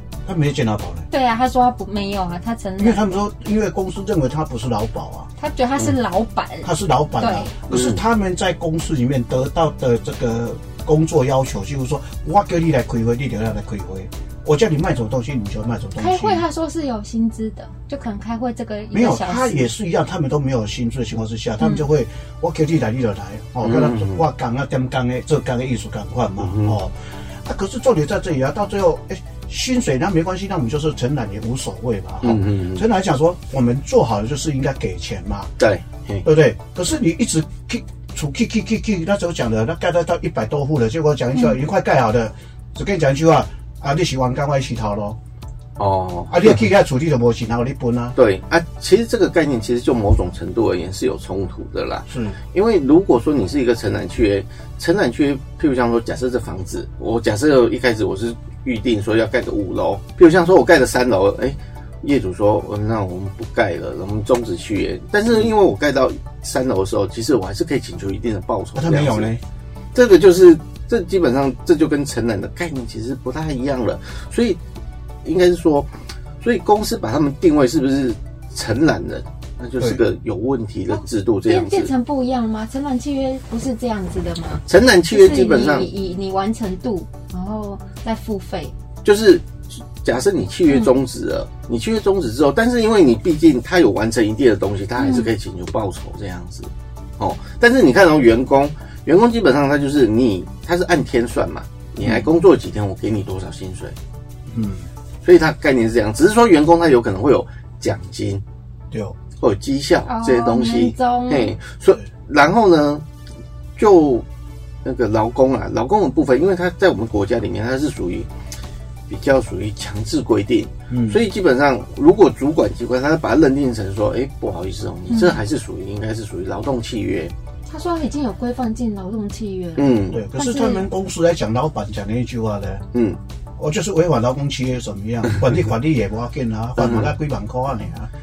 他没有见老板呢，对啊，他说他不没有啊，他承认，因为他们说，因为公司认为他不是劳保啊，他觉得他是老板，他是老板啊，可是他们在公司里面得到的这个工作要求，就是说，我叫你来开会，你就要来开会，我叫你卖什么东西，你就要卖什么东西。开会他说是有薪资的，就可能开会这个一没有，他也，是一样，他们都没有薪资的情况之下，他们就会我叫你来，你就来，哦，跟他我讲啊点讲的，这讲的艺术感换嘛，哦，啊，可是重点在这里啊，到最后，哎，薪水那没关系，那我们就是承揽也无所谓嘛，哈、嗯嗯嗯承揽来讲说，我们做好了就是应该给钱嘛，对，嘿，对不对？可是你一直 k 出 k k k k，那时候讲的，那盖到到一百多户了，结果讲一句话，已经快盖好了，只跟你讲一句话，啊，你喜欢赶快洗头咯，哦，啊，你要去给他处理就没洗头，你分啊，对啊，其实这个概念其实就某种程度而言是有冲突的啦。是，因为如果说你是一个承揽契约，承揽契约，譬如像说，假设这房子，我假设一开始我是预定说要盖个五楼，譬如像说我盖了三楼，哎，业主说，嗯那我们不盖了，我们终止契约。但是因为我盖到三楼的时候，其实我还是可以请求一定的报酬。那、他没有呢？这个就是这基本上这就跟承揽的概念其实不太一样了，所以应该是说，所以公司把他们定位是不是承揽人，那就是个有问题的制度这样子。变变成不一样吗？承揽契约不是这样子的吗？承揽契约基本上以以你完成度，然后再付费。就是假设你契约终止了，你契约终止之后，但是因为你毕竟他有完成一定的东西，他还是可以请求报酬这样子。哦，但是你看到、员工，员工基本上他就是你，他是按天算嘛，你来工作几天，我给你多少薪水，嗯，所以他概念是这样。只是说员工他有可能会有奖金对，或有绩效哦这些东西。年，终。嘿，所以然后呢，就那个劳工啊，劳工的部分，因为他在我们国家里面，它是属于比较属于强制规定，嗯，所以基本上，如果主管机关他把它认定成说，哎，不好意思哦，你这还是属于应该是属于劳动契约，他说已经有规范进劳动契约了，嗯。对，可是是他们公司来讲，老板讲的一句话呢，嗯，我就是违反劳工契约怎么样？管理管理也不要紧啊，罚款才几万块啊你啊，